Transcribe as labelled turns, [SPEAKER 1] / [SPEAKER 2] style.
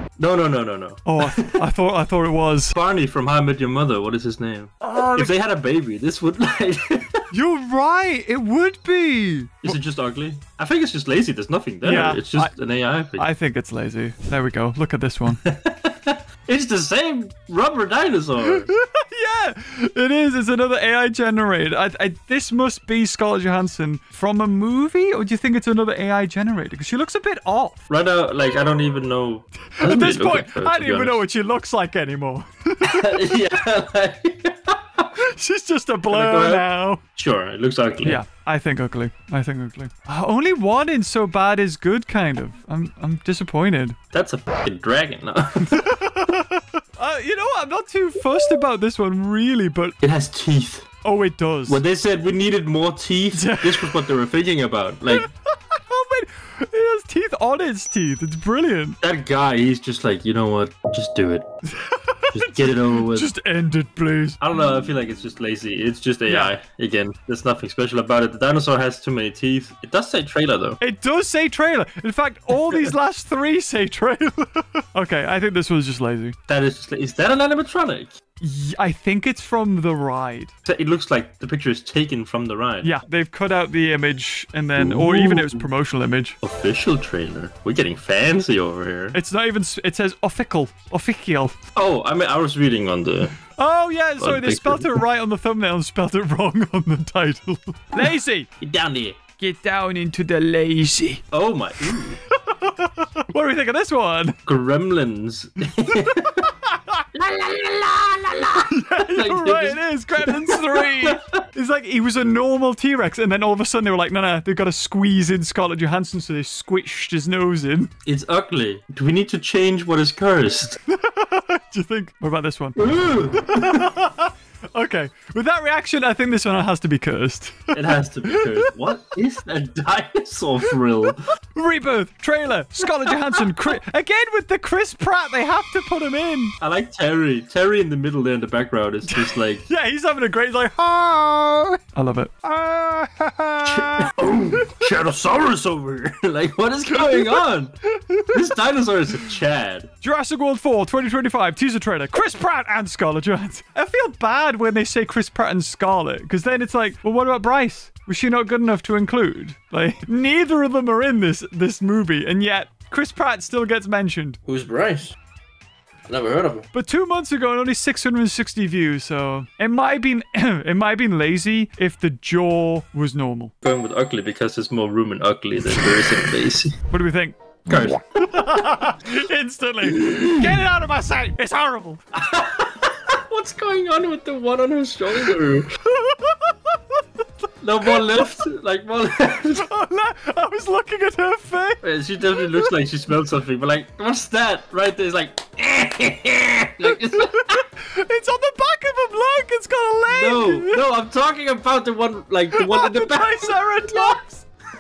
[SPEAKER 1] no, no, no, no, no.
[SPEAKER 2] Oh, I, I thought I thought it was.
[SPEAKER 1] Barney from How I Met Your Mother. What is his name?
[SPEAKER 2] Oh,
[SPEAKER 1] If they had a baby, this would like.
[SPEAKER 2] You're right. It would be.
[SPEAKER 1] is it just ugly? I think it's just lazy. There's nothing there.
[SPEAKER 2] Yeah,
[SPEAKER 1] it's just an AI thing.
[SPEAKER 2] I think it's lazy. There we go. Look at this one.
[SPEAKER 1] It's the same rubber dinosaur.
[SPEAKER 2] yeah, it is. It's another AI generated. I, I, this must be Scarlett Johansson from a movie, or do you think it's another AI generated? Because she looks a bit off.
[SPEAKER 1] right now, like I don't even know.
[SPEAKER 2] At this point, I don't even know what she looks like anymore.
[SPEAKER 1] yeah, like,
[SPEAKER 2] She's just a
[SPEAKER 1] go
[SPEAKER 2] blur now.
[SPEAKER 1] sure, it looks ugly.
[SPEAKER 2] Yeah, I think ugly. I think ugly. Uh, only one in so bad is good, kind of. I'm I'm disappointed.
[SPEAKER 1] that's a fucking dragon.
[SPEAKER 2] Uh, you know what? I'm not too fussed about this one, really, but
[SPEAKER 1] it has teeth.
[SPEAKER 2] oh, it does.
[SPEAKER 1] When they said we needed more teeth, this was what they were thinking about. Like
[SPEAKER 2] oh. It has teeth on its teeth. It's brilliant.
[SPEAKER 1] that guy, he's just like, you know what? Just do it. Just get it over with.
[SPEAKER 2] Just end it, please.
[SPEAKER 1] I don't know. I feel like it's just lazy. It's just AI
[SPEAKER 2] Yeah.
[SPEAKER 1] again. There's nothing special about it. The dinosaur has too many teeth. It does say trailer though.
[SPEAKER 2] It does say trailer. In fact, all these last three say trailer. okay, I think this one's just lazy.
[SPEAKER 1] That is just. Is that an animatronic?
[SPEAKER 2] I think it's from the ride.
[SPEAKER 1] It looks like the picture is taken from the ride.
[SPEAKER 2] Yeah, they've cut out the image and then, or even it was promotional image.
[SPEAKER 1] Official trailer. We're getting fancy over here.
[SPEAKER 2] It's not even. It says official. Official.
[SPEAKER 1] Oh, I mean, I was reading on the.
[SPEAKER 2] Oh yeah, sorry, they spelled it right on the thumbnail and spelled it wrong on the title. lazy.
[SPEAKER 1] Get down there.
[SPEAKER 2] Get down into the lazy.
[SPEAKER 1] Oh my.
[SPEAKER 2] What do we think of this one?
[SPEAKER 1] Gremlins.
[SPEAKER 2] You're right, it is Gremlins 3. It's like he was a normal T Rex, and then all of a sudden they were like, no, no, they've got to squeeze in Scarlett Johansson, so they squished his nose in.
[SPEAKER 1] It's ugly. Do we need to change what is cursed?
[SPEAKER 2] Do you think? What about this one? Okay, with that reaction, I think this one has to be cursed.
[SPEAKER 1] It has to be cursed. What is that dinosaur frill?
[SPEAKER 2] Rebirth trailer. Scarlett Johansson Chri- again with the Chris Pratt. They have to put him in.
[SPEAKER 1] I like Terry. Terry in the middle there in the background is just like.
[SPEAKER 2] Yeah, he's having a great. He's like, ah. I love it.
[SPEAKER 1] Oh, Chadosaurus over here. like, what is going on? This dinosaur is a Chad.
[SPEAKER 2] Jurassic World 4 2025 teaser trailer. Chris Pratt and Scarlett Johansson. I feel bad when they say Chris Pratt and Scarlett because then it's like, well, what about Bryce? Was she not good enough to include? Like, neither of them are in this this movie, and yet Chris Pratt still gets mentioned.
[SPEAKER 1] Who's Bryce? Never heard of him.
[SPEAKER 2] But two months ago, and only 660 views, so it might have been it might have been lazy if the jaw was normal.
[SPEAKER 1] Going with ugly because there's more room in ugly than there is in lazy.
[SPEAKER 2] What do we think?
[SPEAKER 1] Cursed.
[SPEAKER 2] Instantly, get it out of my sight! It's horrible.
[SPEAKER 1] What's going on with the one on her shoulder? No more left. Like more left.
[SPEAKER 2] I was looking at her face.
[SPEAKER 1] Yeah, She definitely looks like she smelled something, but like, what's that? Right there is like, like it's,
[SPEAKER 2] It's on the back of him. Look, it's got a leg.
[SPEAKER 1] no, no. I'm talking about the one, like the one oh, in the back.
[SPEAKER 2] Triceratops.